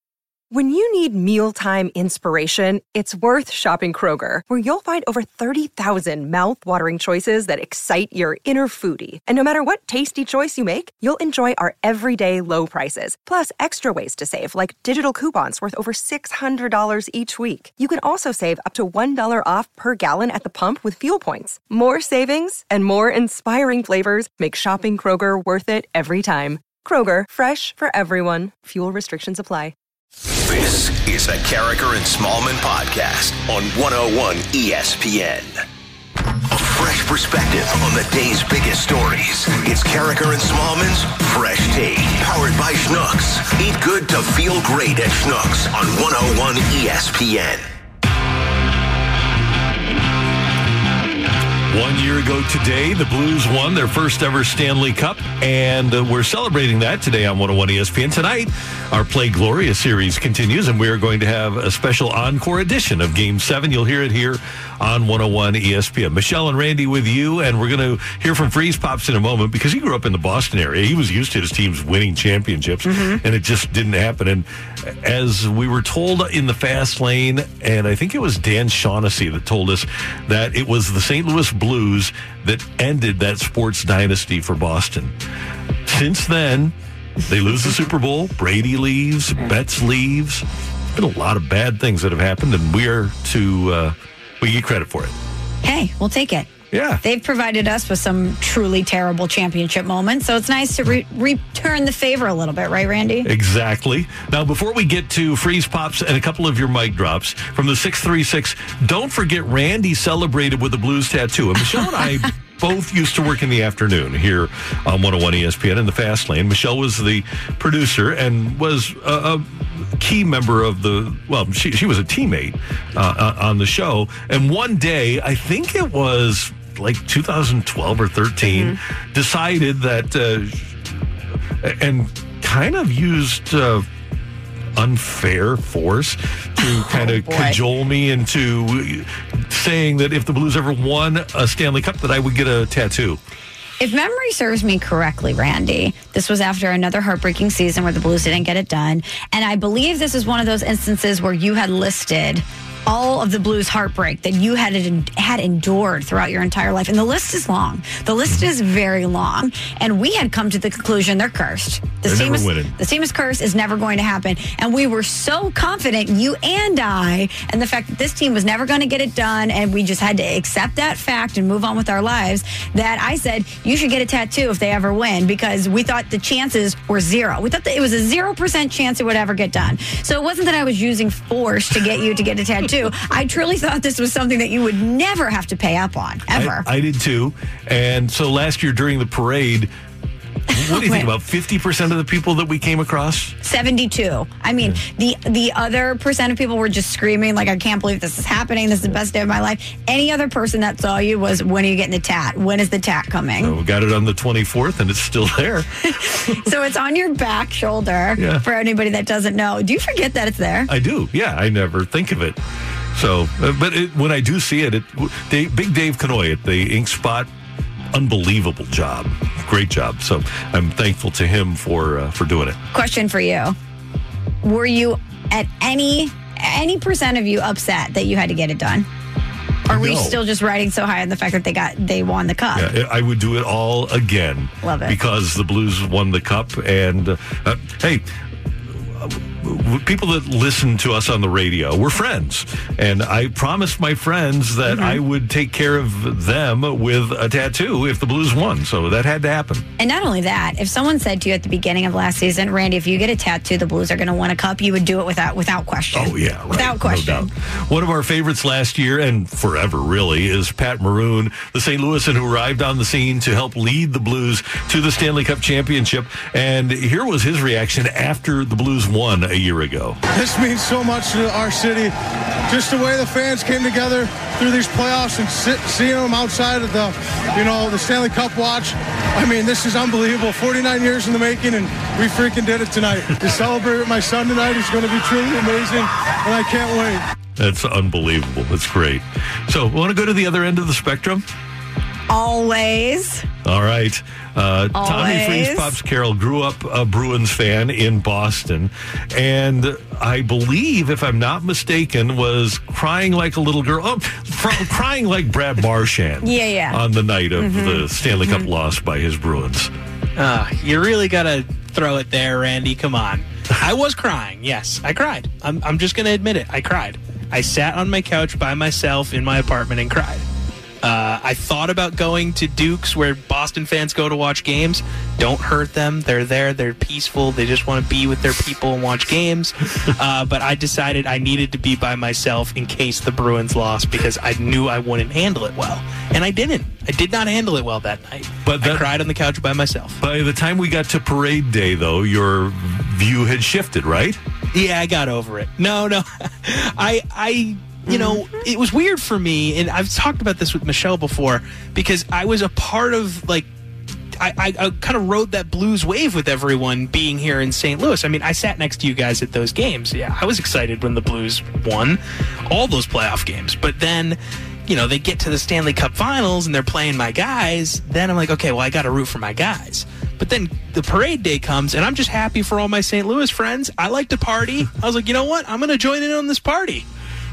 When you need mealtime inspiration, it's worth shopping Kroger, where you'll find over 30,000 mouth-watering choices that excite your inner foodie. And no matter what tasty choice you make, you'll enjoy our everyday low prices, plus extra ways to save, like digital coupons worth over $600 each week. You can also save up to $1 off per gallon at the pump with fuel points. More savings and more inspiring flavors make shopping Kroger worth it every time. Kroger, fresh for everyone. Fuel restrictions apply. This is the Karraker and Smallmon podcast on 101 ESPN. A fresh perspective on the day's biggest stories. It's Karraker and Smallmon's Fresh Take, powered by Schnucks. Eat good to feel great at Schnucks on 101 ESPN. One year ago today, the Blues won their first ever Stanley Cup, and uh, we're celebrating that today on 101 ESPN. Tonight, our Play Gloria series continues, and we are going to have a special encore edition of Game 7. You'll hear it here on 101 ESPN. Michelle and Randy with you, and we're going to hear from Freeze Pops in a moment because he grew up in the Boston area. He was used to his teams winning championships, and it just didn't happen. And as we were told in the fast lane, and I think it was Dan Shaughnessy that told us that it was the St. Louis Blues that ended that sports dynasty for Boston. Since then, they lose the Super Bowl. Brady leaves. Betts leaves. There's been a lot of bad things that have happened, and we are to uh, we get credit for it. Hey, we'll take it. Yeah. They've provided us with some truly terrible championship moments, so it's nice to re- return the favor a little bit, right, Randy? Exactly. Now, before we get to freeze pops and a couple of your mic drops from the 636, don't forget Randy celebrated with a blues tattoo. And Michelle and I both used to work in the afternoon here on 101 ESPN in the fast lane. Michelle was the producer and was a, a key member of the, well, she, she was a teammate uh, uh, on the show. And one day, I think it was like 2012 or 13, decided that, uh, and kind of used uh, unfair force to kind of cajole me into saying that if the Blues ever won a Stanley Cup, that I would get a tattoo. If memory serves me correctly, Randy, this was after another heartbreaking season where the Blues didn't get it done. And I believe this is one of those instances where you had listed all of the Blues heartbreak that you had had endured throughout your entire life. And the list is long. The list mm-hmm. is very long. And we had come to the conclusion they're cursed. This They're team never is winning. the team is cursed is never going to happen. And we were so confident, you and I, and the fact that this team was never going to get it done, and we just had to accept that fact and move on with our lives. That I said you should get a tattoo if they ever win because we thought the chances were zero. We thought that it was a zero percent chance it would ever get done. So it wasn't that I was using force to get you to get a tattoo. I truly thought this was something that you would never have to pay up on ever. I, I did too. And so last year during the parade, what do you think about 50% of the people that we came across? 72. I mean, the the other percent of people were just screaming like, "I can't believe this is happening. This is the best day of my life." Any other person that saw you was, "When are you getting the tat? When is the tat coming?" So we got it on the 24th and it's still there. so it's on your back shoulder. Yeah. For anybody that doesn't know, do you forget that it's there? I do. Yeah, I never think of it. So, uh, but it, when I do see it, it Dave, Big Dave Canoy at the Ink Spot, unbelievable job, great job. So I'm thankful to him for uh, for doing it. Question for you: Were you at any any percent of you upset that you had to get it done? Are we No. still just riding so high on the fact that they got they won the cup? Yeah, I would do it all again. Love it. because the Blues won the cup. And uh, uh, hey. People that listen to us on the radio, we're friends. And I promised my friends that Mm-hmm. I would take care of them with a tattoo if the Blues won. So that had to happen. And not only that, if someone said to you at the beginning of last season, Randy, if you get a tattoo, the Blues are going to win a cup, you would do it without without question. Oh yeah, right. without question. No. One of our favorites last year and forever really is Pat Maroon, the St. Louisan who arrived on the scene to help lead the Blues to the Stanley Cup championship. And here was his reaction after the Blues won a year ago. This means so much to our city. Just the way the fans came together through these playoffs and sit, seeing them outside of the, you know, the Stanley Cup watch. I mean, this is unbelievable. 49 years in the making, and we freaking did it tonight. To celebrate with my son tonight is going to be truly amazing, and I can't wait. That's unbelievable. That's great. So, want to go to the other end of the spectrum? Always. All right. Uh, Tommy Always. Freeze Pops Carroll grew up a Bruins fan in Boston, and I believe, if I'm not mistaken, was crying like a little girl, oh, fr- crying like Brad Marchand. Yeah, yeah. On the night of Mhm. the Stanley Cup loss by his Bruins. Uh, you really got to throw it there, Randy. Come on. I was crying. Yes, I cried. I'm, I'm just going to admit it. I cried. I sat on my couch by myself in my apartment and cried. Uh, I thought about going to Duke's where Boston fans go to watch games. Don't hurt them. They're there. They're peaceful. They just want to be with their people and watch games. Uh, but I decided I needed to be by myself in case the Bruins lost because I knew I wouldn't handle it well. And I didn't. I did not handle it well that night. But I cried on the couch by myself. By the time we got to parade day, though, your view had shifted, right? Yeah, I got over it. No, no. I I you know, it was weird for me and I've talked about this with Michelle before because I was a part of like I, I, I kind of rode that blues wave with everyone being here in St. Louis. I mean, I sat next to you guys at those games. Yeah, I was excited when the Blues won all those playoff games. But then, you know, they get to the Stanley Cup finals and they're playing my guys. Then I'm like, okay, well, I got to root for my guys. But then the parade day comes and I'm just happy for all my St. Louis friends. I like to party. I was like, you know what? I'm going to join in on this party.